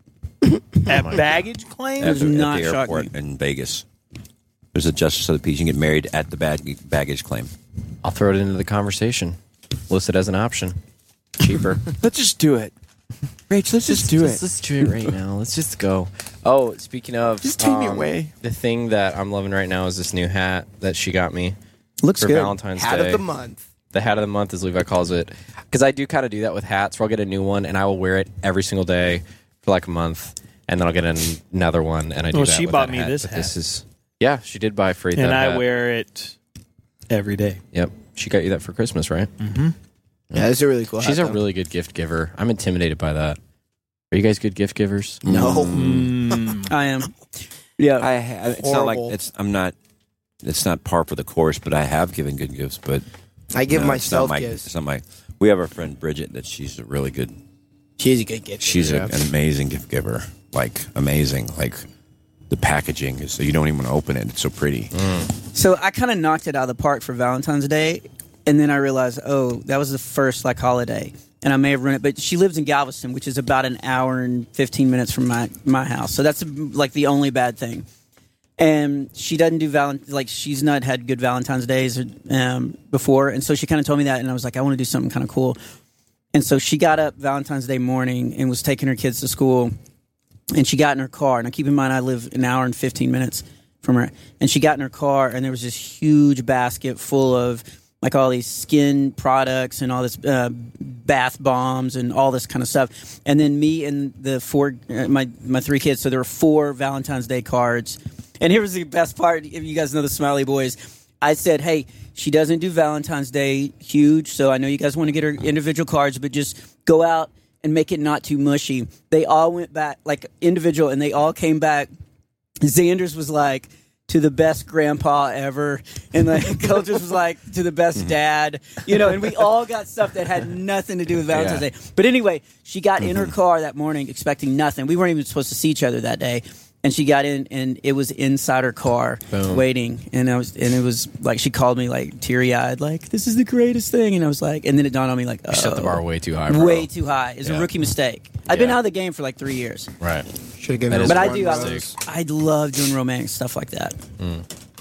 Oh At baggage claim? at the, at the airport in Vegas. There's a Justice of the Peace. You can get married at the bag- baggage claim. I'll throw it into the conversation. List it as an option. Cheaper. Let's just do it. Rach, let's just do let's, it. Let's do it right now. Let's just go. Oh, speaking of, Just take Um, me away. Um, The thing that I'm loving right now is this new hat that she got me. Looks for good. Valentine's Hat of Day. the month. The hat of the month, as Levi calls it, because I do kind of do that with hats. Where I'll get a new one and I will wear it every single day for like a month, and then I'll get an- another one. And I do Well, that she with bought that me hat, this but hat. This is yeah, she did buy free. and that I hat. wear it every day. Yep, she got you that for Christmas, right? Mm-hmm. Yeah, it's a really cool. She's hat, a though. really good gift giver. I'm intimidated by that. Are you guys good gift givers? No. Mm. I am. Yeah, Mm. I, ha- it's not like it's. I'm not. It's not par for the course, but I have given good gifts. But I give no, it's not myself my- gifts. It's not my. We have our friend Bridget that she's a really good. She's a good gift. She's giver, a- yeah. an amazing gift giver. Like amazing. Like the packaging is. You don't even want to open it. It's so pretty. Mm. So I kind of knocked it out of the park for Valentine's Day, and then I realized, oh, that was the first like holiday, and I may have ruined it. But she lives in Galveston, which is about an hour and fifteen minutes from my my house, so that's like the only bad thing. And she doesn't do valent like she's not had good Valentine's days um, before, and so she kind of told me that, and I was like, I want to do something kind of cool. And so she got up Valentine's Day morning and was taking her kids to school. And she got in her car. Now, keep in mind, I live an hour and 15 minutes from her. And she got in her car, and there was this huge basket full of like all these skin products and all this uh, bath bombs and all this kind of stuff. And then me and the four, uh, my, my three kids, so there were four Valentine's Day cards. And here was the best part if you guys know the Smiley Boys. I said, hey, she doesn't do Valentine's Day huge, so I know you guys want to get her individual cards, but just go out and make it not too mushy. They all went back, like individual, and they all came back. Xander's was like, to the best grandpa ever. And like, Coaches was like, to the Mm-hmm. best dad, you know, and we all got stuff that had nothing to do with Valentine's Yeah. Day. But anyway, she got in her Mm-hmm. car that morning expecting nothing. We weren't even supposed to see each other that day. And she got in, and it was inside her car Boom. waiting. And I was, and it was like she called me like teary eyed, like this is the greatest thing. And I was like, and then it dawned on me like, oh, You set the bar way too high. Bro. way too high. It's Yeah. a rookie mistake. I've been out of the game for like three years. Right. Should That is but I one do. I, mistake. I love doing romantic stuff like that.